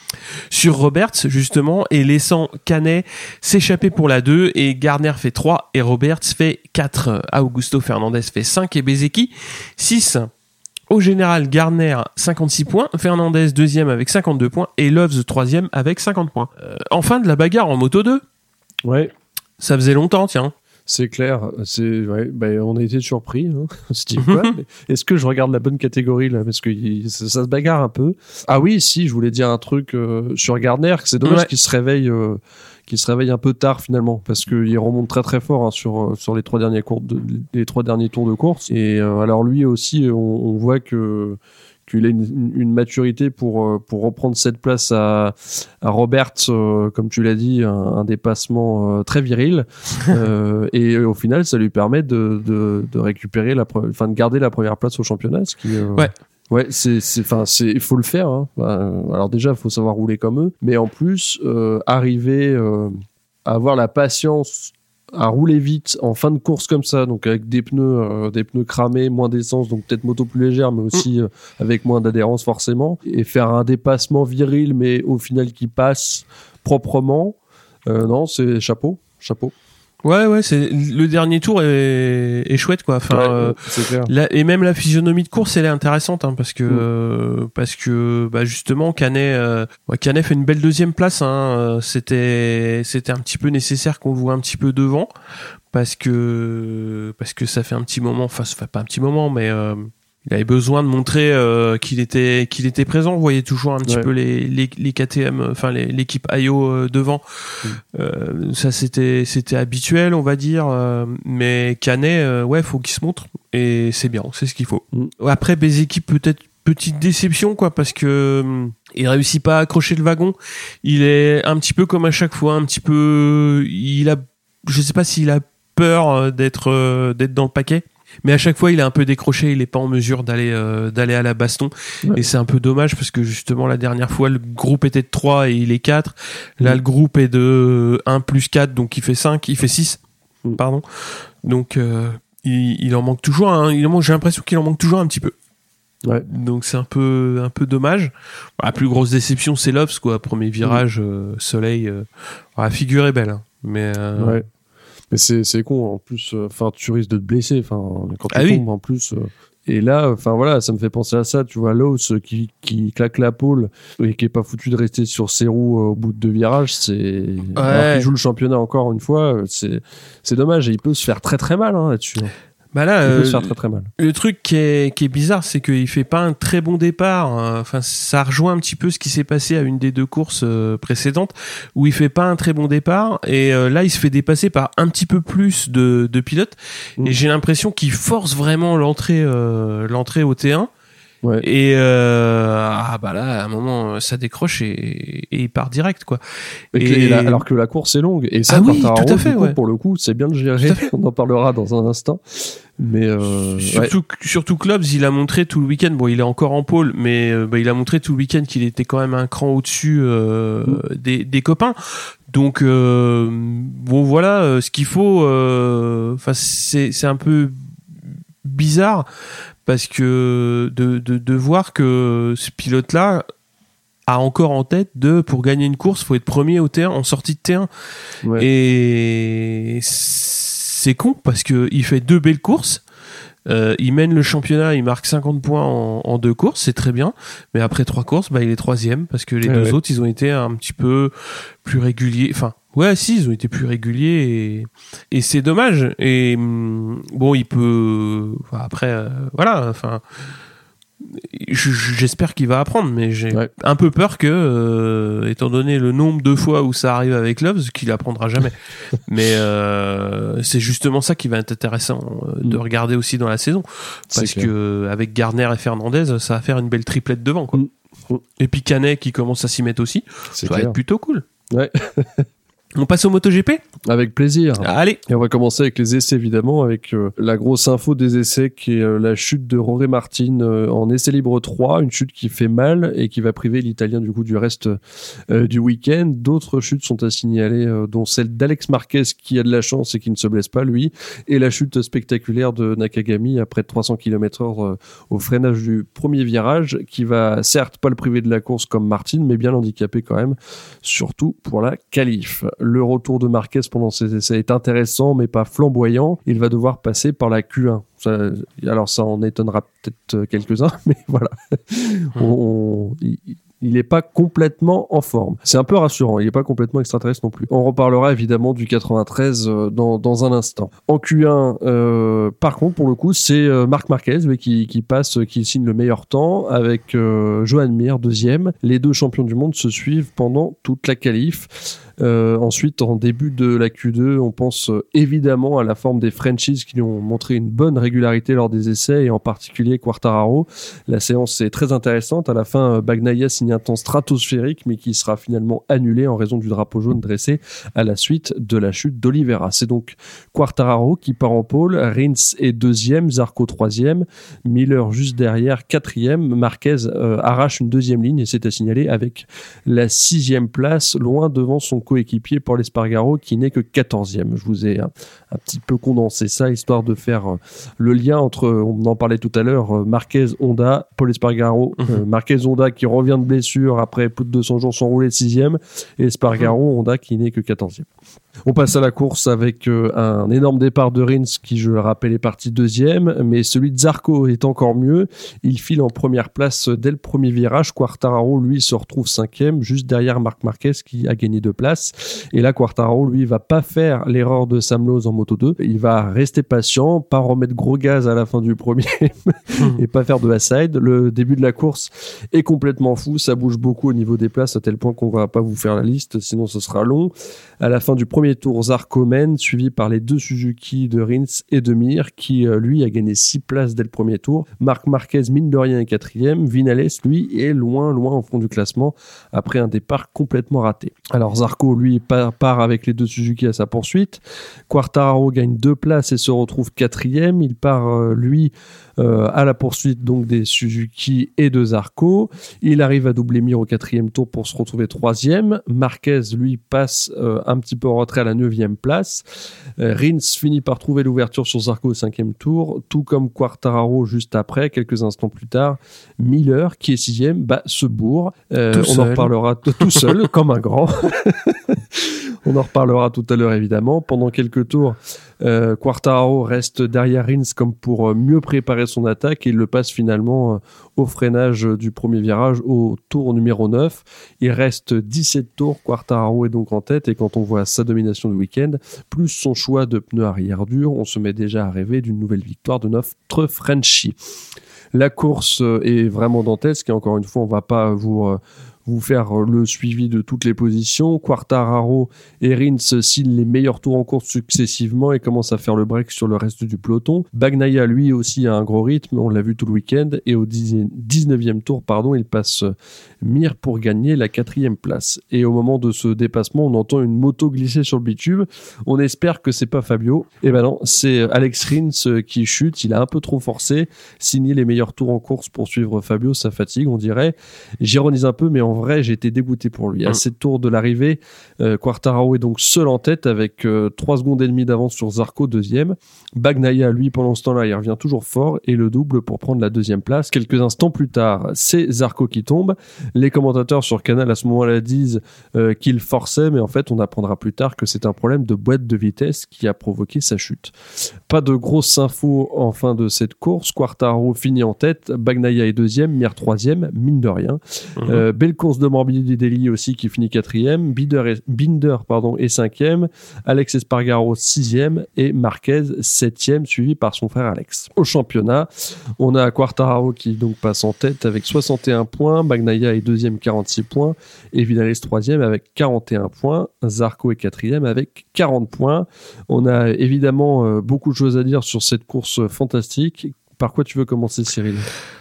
sur Roberts justement et laissant Canet s'échapper pour la 2 et Garner fait 3 et Roberts fait 4. Augusto Fernandez fait 5 et Bezeki 6. Au général, Garner 56 points, Fernandez deuxième avec 52 points et Loves troisième avec 50 points. Euh, enfin de la bagarre en moto 2. Ouais. Ça faisait longtemps, tiens. C'est clair, c'est ouais, ben, on a été surpris. Hein. Est-ce que je regarde la bonne catégorie là? Parce que ça, se bagarre un peu. Ah oui, si, je voulais dire un truc euh, sur Gardner, que c'est dommage qu'il se réveille, euh, qu'il se réveille un peu tard finalement parce qu'il remonte très très fort hein, sur euh, sur les trois derniers cours de, les trois derniers tours de course. Et alors lui aussi, on, on voit que qu'il ait une, maturité pour euh, pour reprendre cette place à, à Robert, euh, comme tu l'as dit, un, dépassement euh, très viril. et au final, ça lui permet de, de, de récupérer la, enfin de garder la première place au championnat, ce qui ouais. Ouais, c'est, enfin, c'est, il faut le faire. Hein. alors déjà, il faut savoir rouler comme eux, mais en plus, arriver à avoir la patience à rouler vite en fin de course comme ça, donc avec des pneus, euh, des pneus cramés, moins d'essence, donc peut-être moto plus légère, mais aussi mm. euh, avec moins d'adhérence forcément, et faire un dépassement viril, mais au final qui passe proprement. Euh, non, c'est chapeau, chapeau. Ouais, ouais, c'est le dernier tour est, est chouette quoi. Enfin, euh, et même la physionomie de course, elle est intéressante hein, parce que mm. parce que bah justement Canet, euh, Canet fait une belle deuxième place. Hein, euh, c'était c'était un petit peu nécessaire qu'on le voit un petit peu devant parce que parce que ça fait un petit moment, enfin ça fait pas un petit moment, mais euh, il avait besoin de montrer euh, qu'il était qu'il était présent. Vous voyez toujours un petit peu les, les, les KTM, enfin l'équipe IO euh, devant. Mm. Euh, ça c'était c'était habituel, on va dire. Euh, mais Canet, ouais, faut qu'il se montre et c'est bien, c'est ce qu'il faut. Mm. Après, les équipes peut-être petite déception quoi parce que il réussit pas à accrocher le wagon. Il est un petit peu comme à chaque fois, un petit peu. Il a, je sais pas s'il a peur d'être d'être dans le paquet mais à chaque fois il est un peu décroché, il est pas en mesure d'aller euh, d'aller à la baston et c'est un peu dommage parce que justement la dernière fois le groupe était de 3 et il est 4. Là mm. le groupe est de 1 plus 4 donc il fait 5, il fait 6. Mm. Pardon. Donc euh, il, il, en manque toujours hein. il j'ai l'impression qu'il en manque toujours un petit peu. Ouais. Donc c'est un peu un peu dommage. La plus grosse déception c'est l'Obs quoi, premier virage mm. euh, soleil la figure est belle hein. mais ouais. Mais c'est con en plus. Euh, enfin, tu risques de te blesser. Enfin, quand tu ah tombes en plus. Euh, et là, enfin voilà, ça me fait penser à ça. Tu vois, Lowe's qui, qui claque la pole et qui est pas foutu de rester sur ses roues euh, au bout de deux virages, c'est. Ouais. il joue le championnat encore une fois, c'est c'est dommage. Et il peut se faire très très mal hein, là-dessus. Bah là, euh, très, très mal. le truc qui est, qui est bizarre, c'est qu'il fait pas un très bon départ. Hein. Enfin, ça rejoint un petit peu ce qui s'est passé à une des deux courses euh, précédentes, où il fait pas un très bon départ, et euh, là, il se fait dépasser par un petit peu plus de, de pilotes, et j'ai l'impression qu'il force vraiment l'entrée, l'entrée au T1. Et euh, ah bah là, à un moment, ça décroche et, et il part direct quoi. Et, alors que la course est longue. Et ça, ah oui, tout à fait, pour le coup, c'est bien de gérer. On en parlera dans un instant. Mais euh, surtout, surtout Clubs, il a montré tout le week-end. Bon, il est encore en pôle, mais euh, bah, il a montré tout le week-end qu'il était quand même un cran au-dessus euh, mm. des, des, copains. Donc euh, bon, voilà, ce qu'il faut. Enfin, c'est c'est un peu bizarre parce que de, de, de voir que ce pilote-là a encore en tête de pour gagner une course, faut être premier au terrain en sortie de terrain. Et c'est con parce que il fait deux belles courses. Euh, il mène le championnat, il marque 50 points en, en deux courses, c'est très bien. Mais après trois courses, bah, il est troisième parce que les deux autres, ils ont été un petit peu plus réguliers. Enfin, Ouais, si, ils ont été plus réguliers et, et c'est dommage. Et mm, bon, il peut. après, euh, voilà. Enfin, j'espère qu'il va apprendre, mais j'ai un peu peur que, euh, étant donné le nombre de fois où ça arrive avec Loves, qu'il apprendra jamais. mais euh, c'est justement ça qui va être intéressant de mm. regarder aussi dans la saison, parce que avec Garner et Fernandez, ça va faire une belle triplette devant, quoi. Mm. Et puis Canet qui commence à s'y mettre aussi, ça va être plutôt cool. Ouais. On passe au MotoGP Avec plaisir. Allez. Et on va commencer avec les essais évidemment, avec euh, la grosse info des essais qui est euh, la chute de Roré Martin euh, en essai libre 3, une chute qui fait mal et qui va priver l'Italien du coup du reste du week-end. D'autres chutes sont à signaler, dont celle d'Alex Marquez qui a de la chance et qui ne se blesse pas lui, et la chute spectaculaire de Nakagami après 300 km heure au freinage du premier virage, qui va certes pas le priver de la course comme Martin, mais bien l'handicaper quand même, surtout pour la qualif. Le retour de Marquez pendant ces essais est intéressant, mais pas flamboyant. Il va devoir passer par la Q1. alors ça en étonnera peut-être quelques-uns, mais voilà. on, il n'est pas complètement en forme. C'est un peu rassurant, il n'est pas complètement extraterrestre non plus. On reparlera évidemment du 93 euh, dans, dans un instant. En Q1, euh, par contre, pour le coup, c'est euh, Marc Marquez qui, qui passe, qui signe le meilleur temps avec euh, Johan Mir, deuxième. Les deux champions du monde se suivent pendant toute la qualif. Euh, ensuite, en début de la Q2, on pense euh, évidemment à la forme des Frenchies qui ont montré une bonne régularité lors des essais et en particulier Quartararo. La séance est très intéressante. À la fin, euh, Bagnaia signe un temps stratosphérique mais qui sera finalement annulé en raison du drapeau jaune dressé à la suite de la chute d'Olivera. C'est donc Quartararo qui part en pôle, Rins est deuxième, Zarco troisième, Miller juste derrière quatrième, Marquez arrache une deuxième ligne et c'est à signaler avec la sixième place loin devant son coéquipier Paul Espargaro qui n'est que 14e. Je vous ai un, petit peu condensé ça histoire de faire euh, le lien entre, on en parlait tout à l'heure, euh, Marquez, Honda, Paul Espargaro, mhm. Marquez, Honda qui revient de blessure après plus de 200 jours sans rouler 6e et Espargaro, mhm. Honda qui n'est que 14e. On passe à la course avec euh, un énorme départ de Rins qui, je le rappelle, est parti deuxième, mais celui de Zarco est encore mieux. Il file en première place dès le premier virage. Quartararo, lui, se retrouve cinquième, juste derrière Marc Marquez qui a gagné deux places. Et là, Quartararo, lui, va pas faire l'erreur de Sam Lowe en Moto 2. Il va rester patient, pas remettre gros gaz à la fin du premier et pas faire de la side. Le début de la course est complètement fou. Ça bouge beaucoup au niveau des places à tel point qu'on va pas vous faire la liste, sinon ce sera long. À la fin du premier tour, Zarco mène, suivi par les deux Suzuki de Rins et de Mir, qui euh, lui a gagné 6 places dès le premier tour. Marc Marquez, mine de rien, est quatrième. Vinales, lui, est loin, loin au fond du classement après un départ complètement raté. Alors Zarco, lui, part avec les deux Suzuki à sa poursuite. Quartararo gagne deux places et se retrouve quatrième. Il part, euh, lui, euh, à la poursuite donc des Suzuki et de Zarco. Il arrive à doubler Mir au quatrième tour pour se retrouver troisième. Marquez, lui, passe un petit peu retrait à la neuvième place. Euh, Rins finit par trouver l'ouverture sur Zarco au cinquième tour, tout comme Quartararo juste après, quelques instants plus tard. Miller, qui est sixième, bah, se bourre. on en reparlera tout seul, comme un grand. on en reparlera tout à l'heure évidemment. Pendant quelques tours, euh, Quartaro reste derrière Rins comme pour euh, mieux préparer son attaque il le passe finalement euh, au freinage du premier virage au tour numéro 9. Il reste 17 tours, Quartaro est donc en tête et quand on voit sa domination du week-end, plus son choix de pneus arrière dur, on se met déjà à rêver d'une nouvelle victoire de notre Frenchie. La course est vraiment dantesque et encore une fois, on va pas vous vous faire euh, le suivi de toutes les positions. Quartararo et Rins signent les meilleurs tours en course successivement et commencent à faire le break sur le reste du peloton. Bagnaia, lui aussi, a un gros rythme, on l'a vu tout le week-end, et au 19e tour, pardon, il passe Mir pour gagner la quatrième place. Et au moment de ce dépassement, on entend une moto glisser sur le bitume. On espère que c'est pas Fabio. Et ben non, c'est Alex Rins qui chute. Il a un peu trop forcé. Signer les meilleurs tours en course pour suivre Fabio, ça fatigue, on dirait. J'ironise un peu, mais en vrai, j'ai été dégoûté pour lui. À mm. cette tour de l'arrivée, euh, Quartararo est donc seul en tête avec 3 euh, secondes et demie d'avance sur Zarco, deuxième. Bagnaia, lui, pendant ce temps-là, il revient toujours fort et le double pour prendre la deuxième place. Quelques instants plus tard, c'est Zarco qui tombe. Les commentateurs sur Canal à ce moment-là disent euh, qu'il forçait, mais en fait, on apprendra plus tard que c'est un problème de boîte de vitesse qui a provoqué sa chute. Pas de grosses infos en fin de cette course. Quartaro finit en tête, Bagnaia est deuxième, Mir troisième, mine de rien. Euh, belle course de Morbidelli Deli aussi qui finit quatrième, Binder, Binder pardon, est cinquième, Alex Espargaro sixième et Marquez septième, suivi par son frère Alex. Au championnat, on a Quartararo qui donc passe en tête avec 61 points, Bagnaia est deuxième 46 points et Vinales troisième avec 41 points. Zarco est quatrième avec 40 points. On a évidemment euh, beaucoup de choses à dire sur cette course fantastique. Par quoi tu veux commencer Cyril?